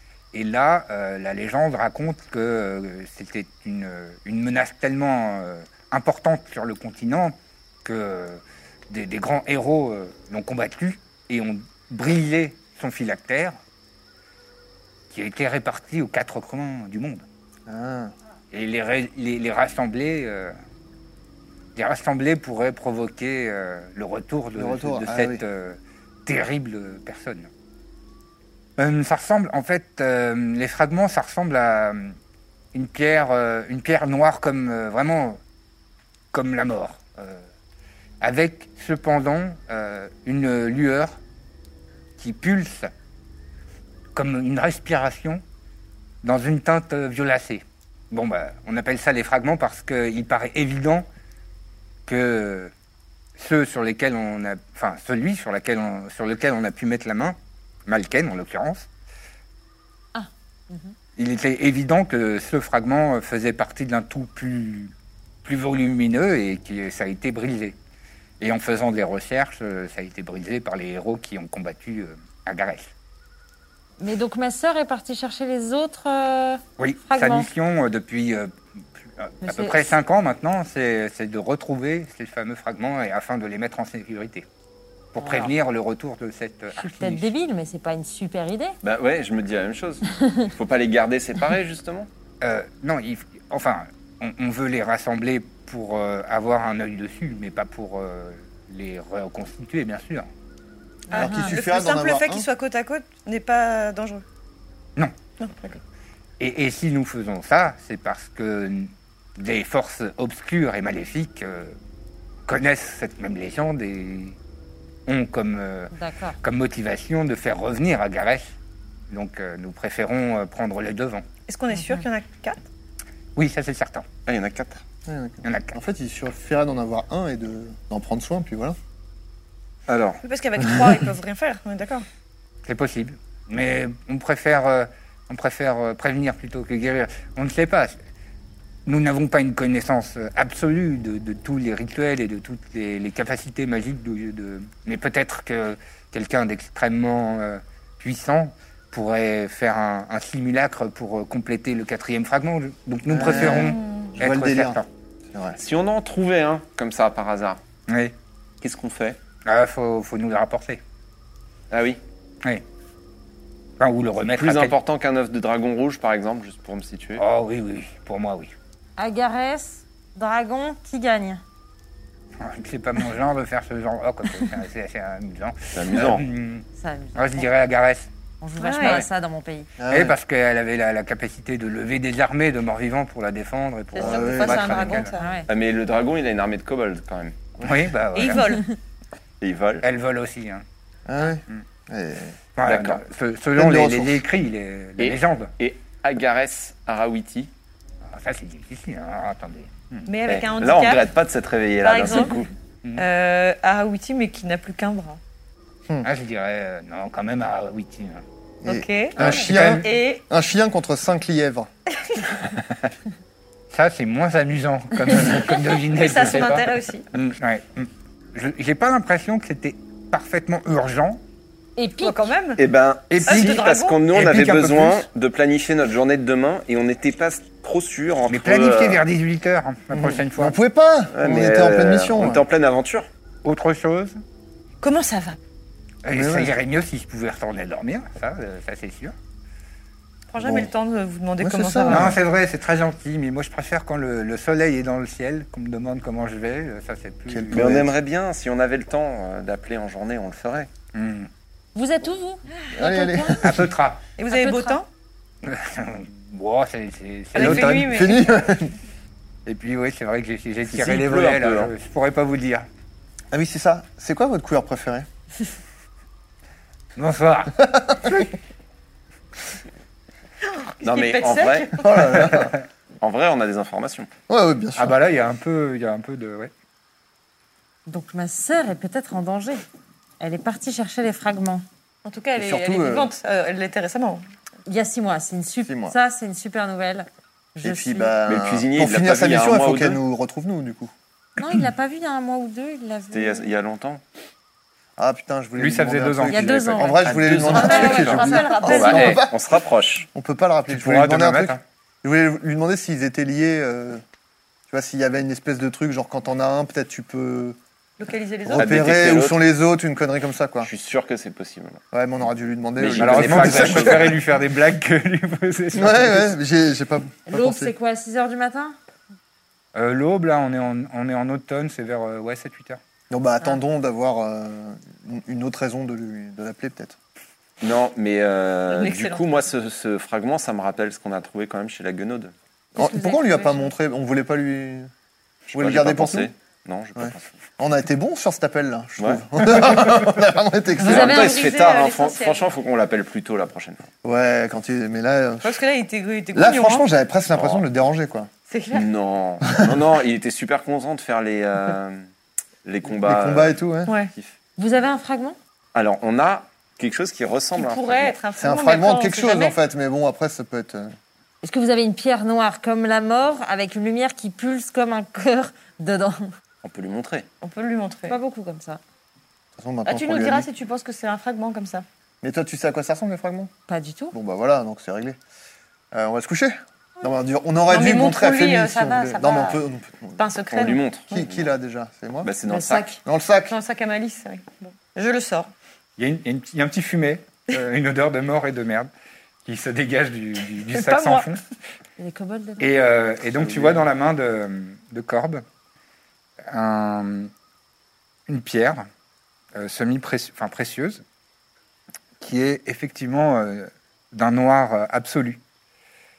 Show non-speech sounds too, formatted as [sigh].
Et là, euh, la légende raconte que euh, c'était une, une menace tellement euh, importante sur le continent que euh, des, des grands héros euh, l'ont combattu et ont brisé son phylactère qui a été réparti aux quatre coins du monde. Ah. Et les, ra- les, les rassembler, euh, les rassembler pourraient provoquer euh, le retour de, Le retour, de ah cette oui. euh, terrible personne. Euh, ça ressemble, en fait, euh, les fragments, ça ressemble à euh, une pierre, euh, une pierre noire comme euh, vraiment comme la mort, euh, avec cependant euh, une lueur qui pulse comme une respiration dans une teinte euh, violacée. Bon, bah, on appelle ça les fragments parce qu'il paraît évident que ceux sur lesquels on a, enfin, celui sur, laquelle on- sur lequel on a pu mettre la main Malken en l'occurrence. Il était évident que ce fragment faisait partie d'un tout plus, plus volumineux et que ça a été brisé. Et en faisant des recherches, euh, ça a été brisé par les héros qui ont combattu euh, Agarès. Mais donc ma sœur est partie chercher les autres. euh, Oui, sa Fragment. mission euh, depuis euh, plus- euh, Mais à peu c'est- près 5 ans maintenant, c'est c'est de retrouver ces fameux fragments et afin de les mettre en sécurité. Pour prévenir le retour de cette euh, Je suis peut-être archive. débile, mais c'est pas une super idée. Bah ouais, je me dis la même [laughs] chose. Il faut pas les garder séparés, justement. Euh, non, il f- enfin, on, on veut les rassembler pour euh, avoir un œil dessus, mais pas pour euh, les reconstituer, bien sûr. Alors qu'il Ah, Le suffira plus d'en simple avoir fait un. qu'ils soient côte à côte n'est pas dangereux. Non. Non, d'accord. Et, et si nous faisons ça, c'est parce que des forces obscures et maléfiques euh, connaissent cette même légende et ont comme, euh, D'accord. comme motivation de faire revenir à Gareth. Donc euh, nous préférons euh, prendre les devants. Est-ce qu'on est sûr qu'il y en a quatre Oui, ça c'est certain. Ah, il y en a quatre. Ouais, d'accord. Il y en a quatre. En fait, il suffira d'en avoir un et de- d'en prendre soin, puis voilà. Alors, Oui, Parce qu'avec trois, ils peuvent rien faire. On est d'accord. C'est possible. Mais on préfère, euh, on préfère euh, prévenir plutôt que guérir. On ne sait pas. Nous n'avons pas une connaissance euh, absolue de, de tous les rituels et de toutes les, les capacités magiques. de- de- Mais peut-être que quelqu'un d'extrêmement euh, puissant pourrait faire un, un simulacre pour euh, compléter le quatrième fragment. Donc nous préférons Euh, je vois le être délire. certains. C'est vrai. si on en trouvait un, comme ça, par hasard, Oui. qu'est-ce qu'on fait Ah, faut, faut nous le rapporter. Ah oui, Oui. Enfin, ou le remettre à plus quel- important qu'un œuf de dragon rouge, par exemple, juste pour me situer. Oh oui, oui, pour moi, oui. [laughs] Agarès, dragon, qui gagne Ah, C'est pas mon genre de faire ce genre. Oh, quoi que, c'est- c'est assez amusant. C'est amusant. Hum, Ça, je- moi, je dirais à Gareth. on joue Ouais, vachement ouais. à ça dans mon pays. Ah Eh, ouais. parce qu'elle avait la, la capacité de lever des armées de morts-vivants pour la défendre et pour. euh, C'est Ah sûr que ouais. des fois, c'est un battre avec dragon, elle. ça. Ah ouais. Ah, mais le dragon, il a une armée de kobolds, quand même. Oui, bah Et ils voilà. volent. Et ils volent. Elle vole aussi. Hein. Ah ouais. Ouais. Voilà, D'accord. ce- selon Pleine de les, ressources. les écrits, les, les Et- légendes. Et Agarès Arawiti. Ah, ça, c'est difficile. hein. Attendez. Mais avec Eh, un là, on handicap. regrette pas de s'être réveillé Par là, d'un seul exemple. coup. Euh, Arawiti, mais qui n'a plus qu'un bras. Hmm. Ah, je dirais, euh, non, quand même à Witty. hein. Et Ah. Ok. Un chien, [laughs] Et un chien contre cinq lièvres. Ça, c'est moins amusant [laughs] comme, comme devinette. et ça a je sais son pas. intérêt aussi. Hum, ouais, hum. Je- J'ai pas l'impression que c'était parfaitement urgent. [laughs] Et puis, Bon, quand même. Eh ben, Et si, puis- Œuf de parce dragon qu'on nous, on Et avait pique un peu besoin plus. de planifier notre journée de demain et on n'était pas trop sûr entre... Mais planifié euh, Mm. vers 18h la prochaine fois. On pouvait pas ouais, On mais, était en euh, pleine mission. On ouais. était en pleine aventure. Autre chose Comment ça va Et Mais ça ouais. irait mieux si je pouvais retourner dormir, ça, euh, ça c'est sûr. Je prends jamais Bon. le temps de vous demander Ouais, comment c'est ça, Ah. ça. va. Non, c'est vrai, c'est très gentil, mais moi je préfère quand le, le soleil est dans le ciel, qu'on me demande comment je vais, euh, ça c'est plus... Quel Mais Ouais. on aimerait bien, si on avait le temps euh, d'appeler en journée, on le ferait. Hmm. vous êtes où, vous Allez, allez. À peu tras. Et vous avez peu beau tra- temps Bon, c'est- c'est [laughs] c'est Il fait nuit, l'automne. mais- Fini Et puis oui, c'est vrai que j'ai- j'ai Si, tiré il les pleut volets, un peu, là, hein. je, je pourrais pas vous dire. Ah oui, c'est ça. C'est quoi votre couleur préférée [laughs] Bonsoir. Non, Il mais pète en sec. vrai, en vrai, on a des informations. [laughs] Ouais, ouais, bien sûr. ah bah là, il y a un peu, il y a un peu de... ouais. Donc ma sœur est peut-être en danger. Elle est partie chercher les fragments. En tout cas, elle, Et est, surtout, elle est euh, vivante. Euh, elle l'était récemment. Il y a six mois, c'est une sup- Six mois. ça c'est une super nouvelle. Je Et puis, suis- bah, Mais le cuisinier, pour il l'a finir pas sa vu il y a mission, un il mois faut ou qu'elle deux. nous retrouve, nous, du coup. Non, il l'a pas vu il y a un mois ou deux, il l'a C'était il y vu. a- il y, a longtemps. Ah putain, je voulais Lui, lui ça faisait demander un deux ans. truc. Il y a qu'il deux l'avait pas ans, En ouais. vrai, [laughs] je Oh, voulais lui demander un Ah, ouais, truc. ouais, j'ai je oublié. rappelle, Bon, rappelle. bah, non, eh, on se rapproche. On peut pas le rappeler. Tu Je voulais pourras lui demander demain un truc. matin. Je voulais lui demander s'ils étaient liés. euh, Tu vois, s'il y avait une espèce de truc, genre quand t'en as un, peut-être tu peux Localiser les autres. repérer détecter où l'autre. sont les autres, une connerie comme ça, quoi. Je suis sûr que c'est possible. Ouais, mais on aura dû lui demander. Mais au lieu j'y de- Malheureusement, connais pas je grand-chose. préférais lui faire des blagues que lui poser [laughs] Ouais, sur- ouais, mais j'ai j'ai pas. pas L'aube, c'est pensé. quoi, à 6 heures du matin Euh, L'aube, là, on est en, on est en automne, c'est vers euh, ouais, 7-8 heures. Non, Ah. bah attendons d'avoir euh, une- une autre raison de lui- de l'appeler, peut-être. Non, mais euh, Un du excellent. coup, moi, ce, ce fragment, ça me rappelle ce qu'on a trouvé quand même chez la Guenaude. Alors, que vous Oh, Pourquoi on avez lui a trouvé pas chez- montré On voulait pas lui. Je Vous voulez le garder pour penser. nous Non, je pas Ouais. pensé. On a été bon sur cet appel-là, je Ouais. trouve. [laughs] on a vraiment été En excellent. avez même temps, il se fait brisé, tard. euh, hein. Fran- l'essentiel. Franchement, faut qu'on l'appelle plus tôt la prochaine fois. Ouais, quand il. Mais là. euh, Parce que là, il était, il était Là, grognon, franchement, hein. j'avais presque l'impression Oh. de le déranger, quoi. c'est clair. Non, non, non, il était super content de faire les, [laughs] euh, les combats. Les combats et tout, ouais. Ouais. euh, kiff. Vous avez un fragment Alors, on a quelque chose qui ressemble à un pourrait fragment. être un C'est un fragment, mais fragment de après, on quelque sait chose jamais. en fait, mais bon, après ça peut être. euh, Est-ce que vous avez une pierre noire comme la mort, avec une lumière qui pulse comme un cœur dedans On peut lui montrer. On peut lui montrer. Pas beaucoup comme ça. De toute façon, maintenant, Ah, tu qu'on nous lui a diras mis- si tu penses que c'est un fragment comme ça. Mais toi, tu sais à quoi ça ressemble les fragments Pas du tout. Bon, bah voilà, donc c'est réglé. Euh, on va se coucher Non, mais on dû- on aurait Non, dû mais montrer à montre-lui, Fémi. euh, si ça on va, voulait. ça non, mais va. on peut. on peut- C'est Pas un secret. On lui montre. Qui, qui l'a déjà C'est moi Bah, c'est dans le sac. Dans le sac Dans le sac à malice, oui. Bon. Je le sors. Il y a, une- il y a une- il y a un petit fumet, euh, une odeur de mort et de merde qui se dégage du, du- du C'est sac pas sans moi. fond. Il y a des kobolds dedans. Et, euh, et donc tu vois dans la main de, de Corbe un- une pierre euh, semi-précieuse, enfin, précieuse, qui est effectivement euh, d'un noir euh, absolu.